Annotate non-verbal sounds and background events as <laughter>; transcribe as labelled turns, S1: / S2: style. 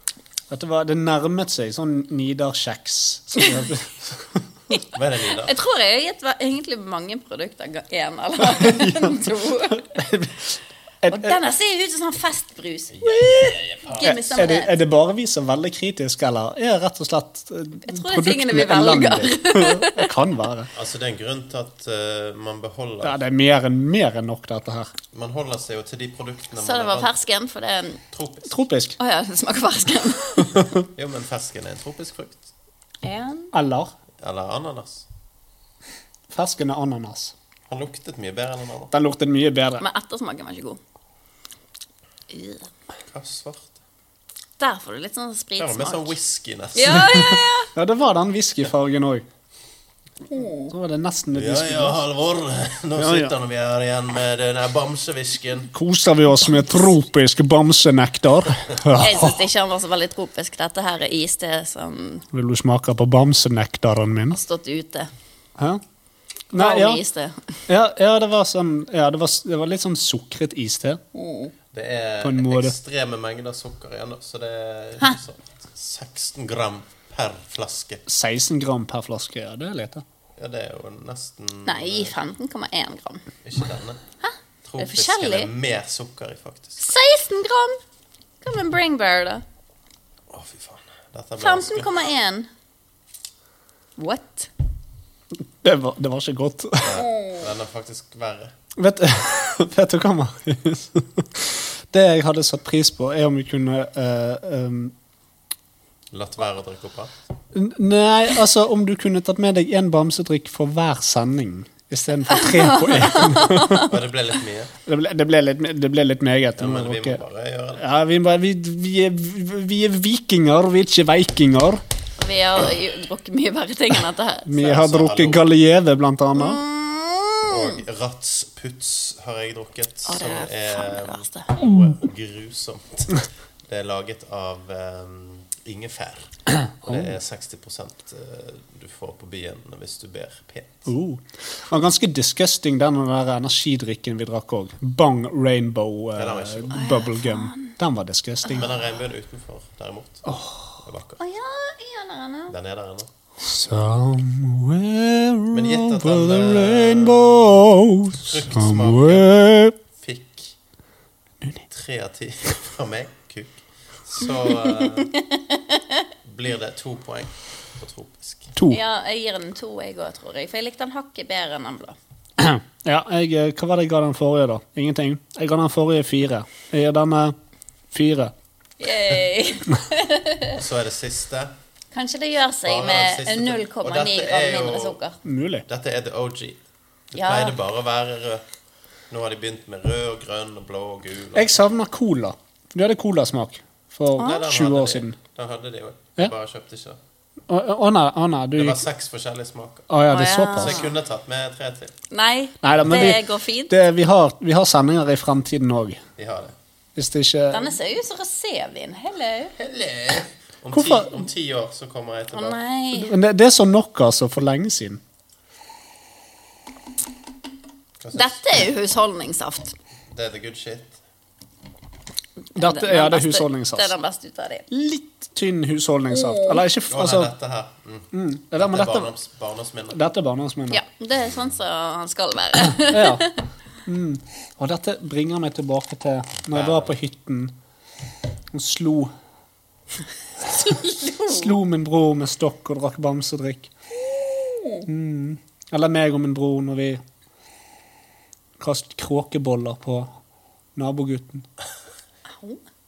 S1: Dette var, det nærmet seg sånn Nidar-kjeks. som vi <laughs> hadde-
S2: Hva er det, Nida?
S3: Jeg tror jeg har gitt hver- egentlig mange produkter én <laughs> eller to.
S1: Er,
S3: Og
S1: er,
S3: denne ser ut som sånn festbrus. Give
S1: er, er,
S3: me some
S1: det,
S3: of
S1: er
S3: that.
S1: det bare vi som er veldig kritiske, eller er rett og slett eh,
S3: tror det er tingene vi
S1: elendig? <laughs> det kan være.
S2: Altså, det er en grunn til at eh, man beholder
S1: Ja, det er mer enn, mer enn nok, dette her.
S2: Man holder seg jo til de produktene
S3: Så det
S2: man
S3: var
S2: vant-
S3: fersken, for det er en
S2: tropisk.
S1: Tropisk.
S3: Å ja, det smaker fersken. <laughs>
S2: Jo, men fersken er en tropisk frukt.
S3: En.
S1: Eller
S2: Eller ananas.
S1: fersken er ananas.
S2: Han luktet mye bedre enn den andre.
S1: Den lukter mye bedre.
S3: Men ettersmaken var ikke god. Øh.
S2: Hva svart?
S3: Der får du litt sånn
S2: Det var mer sånn
S3: spritsmak.
S2: whisky, nesten.
S3: Ja, ja, <laughs> ja.
S1: Ja, det var den whiskyfargen òg. Så var det nesten litt
S2: Ja,
S1: whisky.
S2: ja, Halvor. Nå
S1: Ja, ja.
S2: sitter vi her igjen med den her bamsehvisken.
S1: Koser vi oss med tropisk bamsenektar?
S3: Jeg syns ikke han var så veldig tropisk. Dette her er iste som
S1: Vil du smake på bamsenektaren min?
S3: har stått ute.
S1: Hæ? Nei,
S3: Varm
S1: ja.
S3: iste. Mm.
S1: Ja, ja, det var sånn, ja det, var, det var litt sånn sukret iste.
S2: Det
S1: På
S2: er
S1: en måte.
S2: ekstreme mengder sukker igjen, da, så det er sånn 16 gram per flaske.
S1: 16 gram per flaske, ja, det er lite.
S2: Ja, det er jo nesten eh,
S3: Nei, gi 15,1 gram.
S2: Ikke denne. Hæ?
S3: Er det forskjellig?
S2: er mer sukker i, faktisk.
S3: 16 gram! Hva med Bring Bear, da?
S2: Å, fy faen. Dette blir vanskelig.
S3: 15,1. What?
S1: Det var, det var ikke godt. <laughs>
S2: Den er faktisk verre.
S1: vet, <laughs> vet du hva, Marius? <laughs> Det jeg hadde satt pris på, er om vi kunne eh, um,
S2: Latt være å drikke opp her.
S1: n- Nei, altså om du kunne tatt med deg én bamsedrikk for hver sending istedenfor tre på én.
S2: Og det ble litt mye.
S1: Det ble, det ble, litt, det ble litt meget.
S2: Ja, men vi må
S1: Ok.
S2: bare gjøre det.
S1: Ja, vi, må bare- vi, vi, er, vi er vikinger, vi er ikke vikinger.
S3: Vi har jo drukket mye verre ting enn dette her.
S1: Vi har
S2: Så,
S1: drukket
S2: altså, hallo.
S1: Gallieve, blant annet.
S2: Og ratsputs har jeg drukket,
S3: Å, det
S2: som
S3: er faen det
S2: er
S3: verste.
S2: noe grusomt. Det er laget av um, ingefær. Og det er 60 eh, du får på byen hvis du ber pent.
S1: Oh. Det var ganske disgusting, den der energidrikken vi drakk òg. Bang Rainbow eh,
S2: Ja, den var ikke
S1: Bubblegum. Den var disgusting.
S2: Men den regnbuen utenfor, derimot, er vakker.
S3: Å ja, ja, der er noe.
S2: Den er der ennå.
S1: Somewhere
S2: Men gitt at
S1: over the
S2: den, eh,
S1: rainbow
S2: fruktsmaken-
S1: Somewhere
S2: Fikk tre av ti <laughs> fra meg, kuk. Så eh, blir det to poeng på tropisk.
S1: To.
S3: Ja, jeg gir den to, jeg òg, tror jeg. For jeg likte den hakket bedre enn den blå.
S1: <clears throat> Ja, jeg, eh, hva var det jeg ga den forrige, da? Ingenting. Jeg ga den forrige fire. Jeg gir denne fire.
S3: Yay. <laughs>
S2: Og så er det siste.
S3: Kanskje det gjør
S2: Ja,
S3: seg
S2: den
S3: med
S2: siste-
S3: 0,9
S2: Og
S3: gram
S2: dette er jo-
S3: mindre sukker.
S1: Mulig.
S2: Dette er the OG. Det
S3: Ja.
S2: pleide bare å være rød. Nå har de begynt med rød og grønn og blå og gul.
S1: Jeg savner cola. Du hadde colasmak for
S3: Ah.
S2: Nei, den
S1: 20
S2: hadde
S1: år
S2: de.
S1: siden.
S2: Den hadde de jo.
S1: Ja.
S2: Jeg bare kjøpte ikke. det.
S1: Å å nei, å nei, du
S2: Det
S1: gikk
S2: var seks forskjellige smaker.
S1: Å ja, det er
S3: Å ja.
S1: såpass.
S2: Så jeg kunne tatt med tre til.
S3: Nei,
S1: Neida, men
S3: det
S1: vi-
S3: går fint.
S1: Det, vi, har, vi har sendinger i fremtiden òg.
S2: De har det.
S1: Hvis det ikke
S3: Denne ser jo ut som rosévin. Hello.
S2: Hello. Om ti,
S1: Hvorfor-
S2: om ti år så kommer jeg
S3: Å
S2: tilbake.
S3: nei.
S1: Men det, det er sånn nok, altså, for lenge siden.
S2: Hva syns du?
S3: Dette er jo husholdningssaft.
S2: Det er the good shit.
S1: Dette
S3: Den
S1: ja, det er
S3: beste- Det er
S1: husholdningssaft.
S3: den beste ut av de.
S1: Litt tynn husholdningssaft. Eller ikke f-
S2: Å
S1: Altså,
S2: nei, dette her. Mm.
S1: det der, men
S2: Det
S1: dette,
S2: er barndoms, barndomsminner.
S1: dette er barndomsminner.
S3: Ja, det er sånn som han skal være.
S1: <coughs> Ja. Mm. Og dette bringer meg tilbake til når jeg var på hytten og slo Slo min bror med stokk og drakk bamsedrikk. Mm. Eller meg og min bror når vi kastet kråkeboller på nabogutten.